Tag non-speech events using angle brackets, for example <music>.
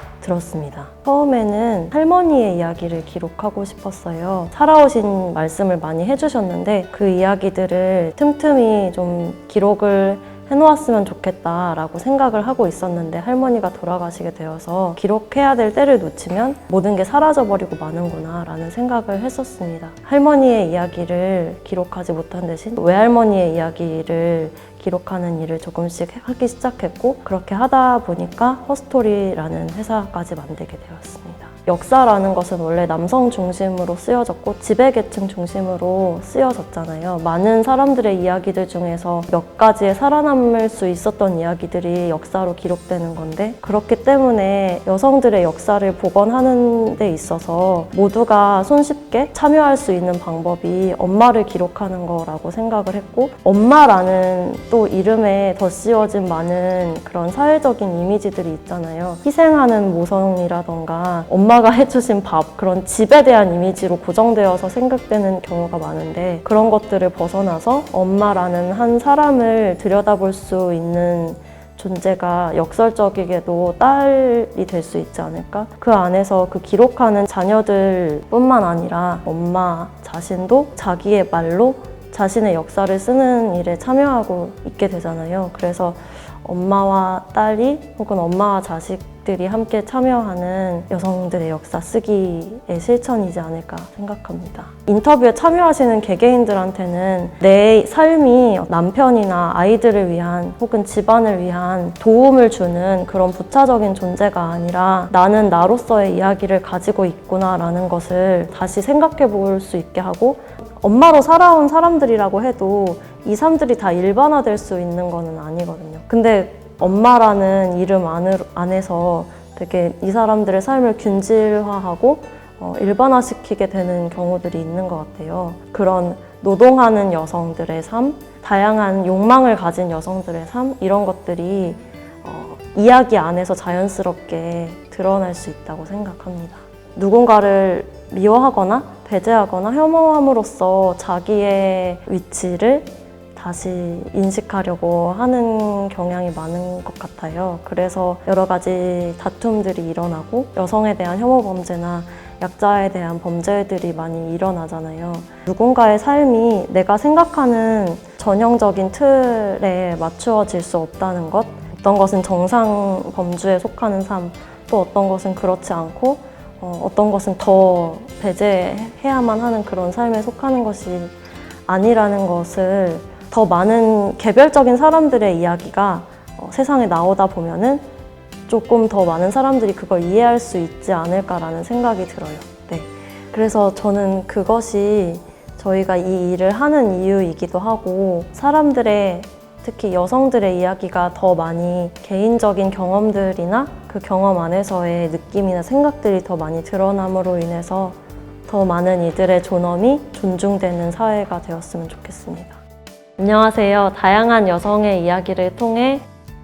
들었습니다. 처음에는 할머니의 이야기를 기록하고 싶었어요. 살아오신 말씀을 많이 해주셨는데 그 이야기들을 틈틈이 좀 기록을 해놓았으면 좋겠다라고 생각을 하고 있었는데 할머니가 돌아가시게 되어서 기록해야 될 때를 놓치면 모든 게 사라져버리고 마는구나 라는 생각을 했었습니다. 할머니의 이야기를 기록하지 못한 대신 외할머니의 이야기를 기록하는 일을 조금씩 하기 시작했고 그렇게 하다 보니까 허스토리라는 회사까지 만들게 되었습니다. 역사라는 것은 원래 남성 중심으로 쓰여졌고 지배계층 중심으로 쓰여졌잖아요. 많은 사람들의 이야기들 중에서 몇 가지의 살아남을 수 있었던 이야기들이 역사로 기록되는 건데 그렇기 때문에 여성들의 역사를 복원하는 데 있어서 모두가 손쉽게 참여할 수 있는 방법이 엄마를 기록하는 거라고 생각을 했고 엄마라는 또 이름에 덧씌워진 많은 그런 사회적인 이미지들이 있잖아요. 희생하는 모성이라던가 엄마가 <laughs> 해주신 밥 그런 집에 대한 이미지로 고정되어서 생각되는 경우가 많은데 그런 것들을 벗어나서 엄마라는 한 사람을 들여다볼 수 있는 존재가 역설적이게도 딸이 될 수 있지 않을까? 그 안에서 그 기록하는 자녀들뿐만 아니라 엄마 자신도 자기의 말로 자신의 역사를 쓰는 일에 참여하고 있게 되잖아요. 그래서 엄마와 딸이 혹은 엄마와 자식들이 함께 참여하는 여성들의 역사 쓰기의 실천이지 않을까 생각합니다. 인터뷰에 참여하시는 개개인들한테는 내 삶이 남편이나 아이들을 위한 혹은 집안을 위한 도움을 주는 그런 부차적인 존재가 아니라 나는 나로서의 이야기를 가지고 있구나라는 것을 다시 생각해 볼 수 있게 하고 엄마로 살아온 사람들이라고 해도 이 삶들이 다 일반화될 수 있는 거는 아니거든요. 근데 엄마라는 이름 안에서 되게 이 사람들의 삶을 균질화하고 어, 일반화시키게 되는 경우들이 있는 것 같아요. 그런 노동하는 여성들의 삶, 다양한 욕망을 가진 여성들의 삶, 이런 것들이 어, 이야기 안에서 자연스럽게 드러날 수 있다고 생각합니다. 누군가를 미워하거나 배제하거나 혐오함으로써 자기의 위치를 다시 인식하려고 하는 경향이 많은 것 같아요. 그래서 여러 가지 다툼들이 일어나고 여성에 대한 혐오 범죄나 약자에 대한 범죄들이 많이 일어나잖아요. 누군가의 삶이 내가 생각하는 전형적인 틀에 맞추어질 수 없다는 것, 어떤 것은 정상 범주에 속하는 삶, 또 어떤 것은 그렇지 않고 어, 어 떤 것은 더 배제해야만 하는 그런 삶에 속하는 것이 아니라는 것을 더 많은 개별적인 사람들의 이야기가 어, 세상에 나오다 보면은 조금 더 많은 사람들이 그걸 이해할 수 있지 않을까라는 생각이 들어요. 네. 그래서 저는 그것이 저희가 이 일을 하는 이유이기도 하고 사람들의 특히 여성들의 이야기가 더 많이 개인적인 경험들이나 그 경험 안에서의 느낌이나 생각들이 더 많이 드러남으로 인해서 더 많은 이들의 존엄이 존중되는 사회가 되었으면 좋겠습니다. 안녕하세요. 다양한 여성의 이야기를 통해